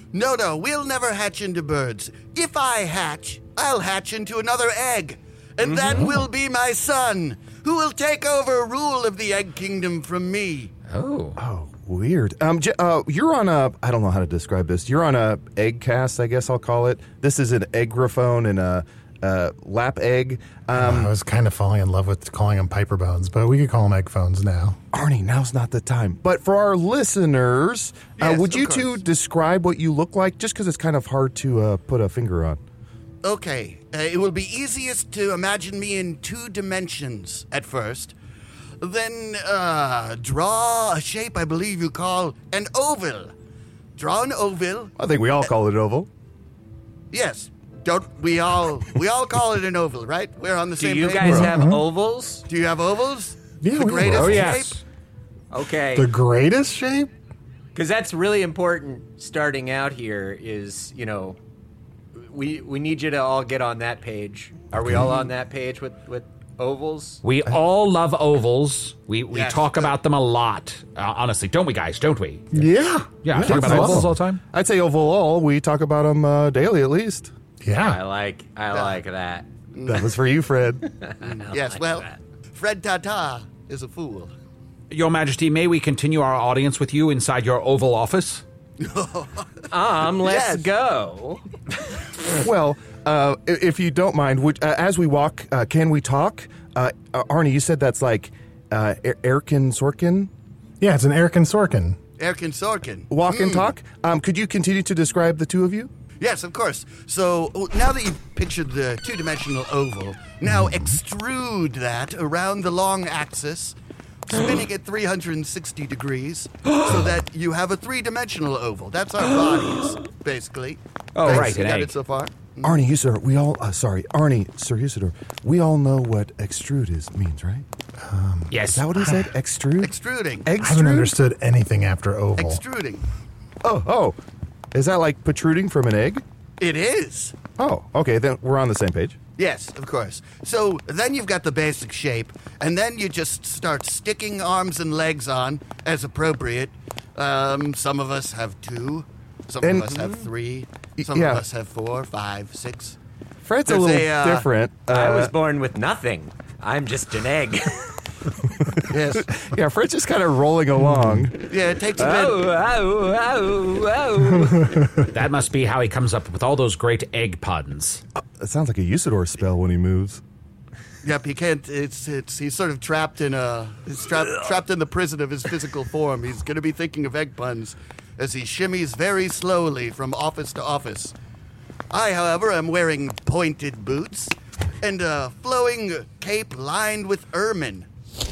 No, no, we'll never hatch into birds. If I hatch, I'll hatch into another egg. And that Mm-hmm. will be my son, who will take over rule of the egg kingdom from me. Oh, weird? Um, J- uh, you're on a, I don't know how to describe this. You're on a egg cast, I guess I'll call it. This is an eggrophone and a uh, lap egg. Um, Oh, I was kind of falling in love with calling them Piper Bones, but we could call them egg phones now. Arnie, now's not the time. But for our listeners, Yes, uh, would of you two course. describe what you look like? Just because it's kind of hard to uh, put a finger on. Okay, uh, it will be easiest to imagine me in two dimensions at first. Then uh, draw a shape I believe you call an oval. Draw an oval. I think we all call it oval. Yes. Don't we all we all call it an oval, right? We're on the Do same you page. guys have ovals? Do you have ovals? Yeah, the we- greatest oh, shape? yes. Oh, Okay. The greatest shape? Because that's really important starting out here is, you know, we we need you to all get on that page. Are we all on that page with, with ovals? we all love ovals. We we Yes. talk about them a lot. Uh, honestly, don't we, guys? Don't we? Yeah. Yeah, I talk about it's ovals all awesome. the time. I'd say oval all. We talk about them uh, daily at least. I Yeah. like I like that. That was for you, Fred. Yes, well, Fred Tata is a fool. Your Majesty, may we continue our audience with you inside your Oval Office? Um, let's Yes. go. well, uh, i- if you don't mind, would, uh, as we walk, uh, can we talk? Uh, uh, Arnie, you said that's like uh, er- Erkin Sorkin Yeah, it's an Eric and Sorkin. Erkin Sorkin. Hmm. walk and talk. Um, could you continue to describe the two of you? Yes, of course. So oh, now that you've pictured the two dimensional oval, now extrude that around the long axis, spinning at 360 degrees, so that you have a three dimensional oval. That's our bodies, basically. Oh, Thanks. right, You an got egg. it so far? Arnie Usador, we all, uh, sorry, Arnie, Sir Usador, we all know what extrude is, means, right? Yes. Is that what he said? Extrude? Extruding. Extrude? Um, I haven't understood anything after oval. Extruding. Oh, oh. Is that like protruding from an egg? It is. Oh, okay, then we're on the same page. Yes, of course. So then you've got the basic shape, and then you just start sticking arms and legs on as appropriate. Um, some of us have two, some And- of us have three, some yeah. of us have four, five, six. Fred's a There's little a, uh, different. I Uh, was born with nothing. I'm just an egg. Yes. yeah, Fred's just kind of rolling along. yeah, it takes a bit. oh, oh, oh, oh. That must be how he comes up with all those great egg puns. It sounds like a Usador spell when he moves. Yep, he can't. It's it's. He's sort of trapped in a. He's trapped trapped in the prison of his physical form. He's going to be thinking of egg puns as he shimmies very slowly from office to office. I, however, am wearing pointed boots and a flowing cape lined with ermine.